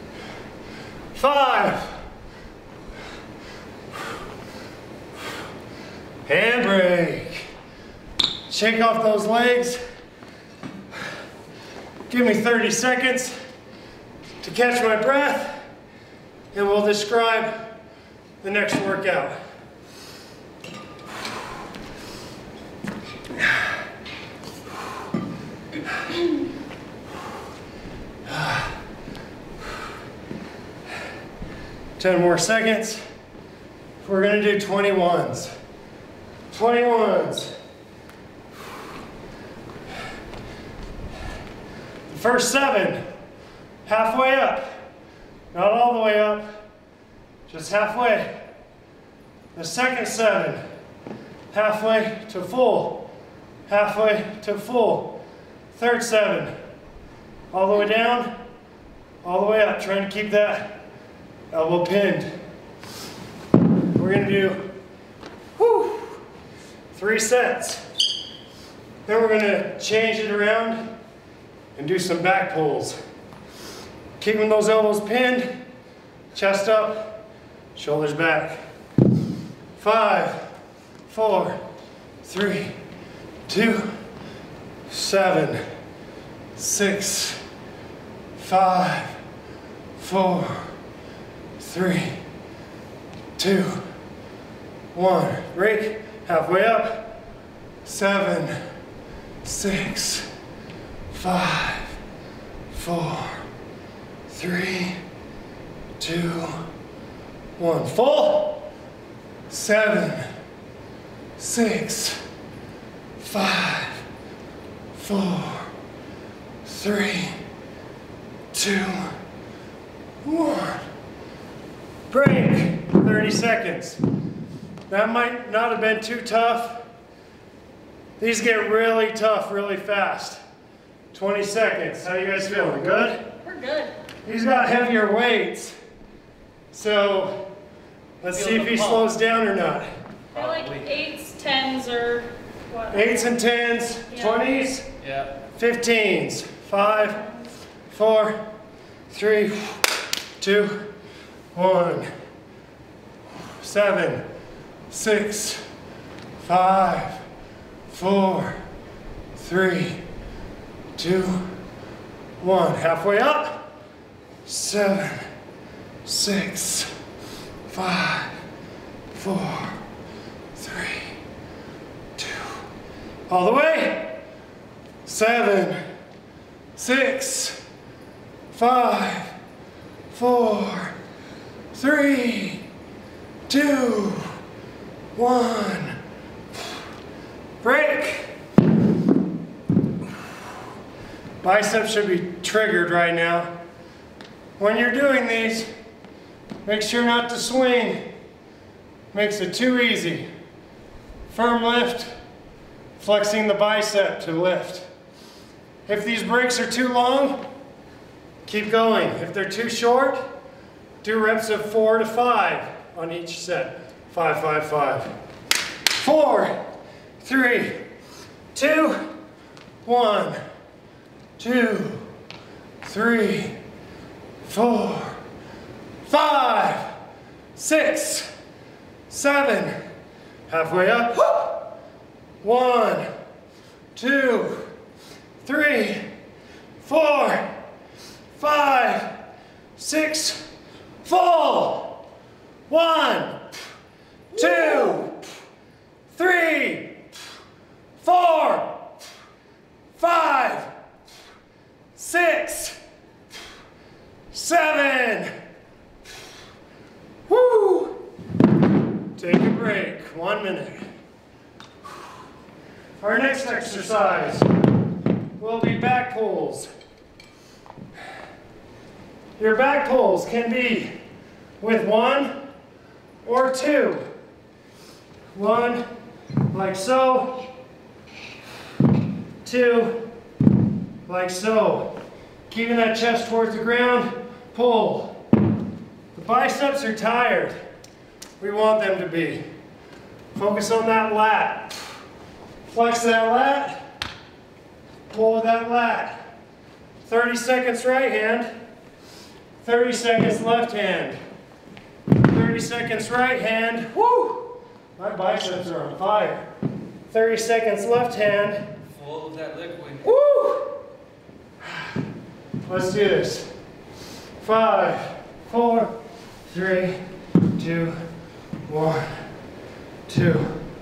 Five. And break. Shake off those legs. Give me 30 seconds to catch my breath, and we'll describe the next workout. Ten more seconds. We're gonna do 21s. 21s. The first seven, halfway up. Not all the way up, just halfway. The second seven, halfway to full, halfway to full. Third seven, all the way down, all the way up, trying to keep that elbow pinned. We're gonna do whew, three sets. Then we're gonna change it around and do some back pulls. Keeping those elbows pinned, chest up, shoulders back. Five, four, three, two, seven, six, five, four, three, two, one. Break, halfway up, seven, six, five, four, three, two, one. Full, seven, six, five, four, three, two, one. Break, 30 seconds. That might not have been too tough. These get really tough really fast. 20 seconds. How you guys feeling? Good? We're good. He's got heavier weights. So let's Feel see if he pump. slows down or not. They're like eights, tens, or what? Eights and tens, 20s, Yeah. 15s. Five, four, three, two, one. Seven, six, five, four, three, two, one. Halfway up. Seven, six, five, four, three, two. All the way. Seven, six, five, four, three, two, one. Break. Biceps should be triggered right now. When you're doing these, make sure not to swing. Makes it too easy. Firm lift, flexing the bicep to lift. If these breaks are too long, keep going. If they're too short, do reps of four to five on each set. Five, five, five. Four, three, two, one, two, three, four, five, six, seven. Halfway up. One, two, three, four, five, six, full. One, two, three, four, five, six, seven. Woo! Take a break, one minute. Our next exercise will be back pulls. Your back pulls can be with one or two. One, like so. Two, like so. Keeping that chest towards the ground, pull. The biceps are tired. We want them to be. Focus on that lat. Flex that lat. Pull that lat. 30 seconds right hand. 30 seconds left hand. 30 seconds right hand. Woo! My biceps are on fire. 30 seconds left hand. Full of that liquid. Woo! Let's do this. Five, four, three, two, one, two,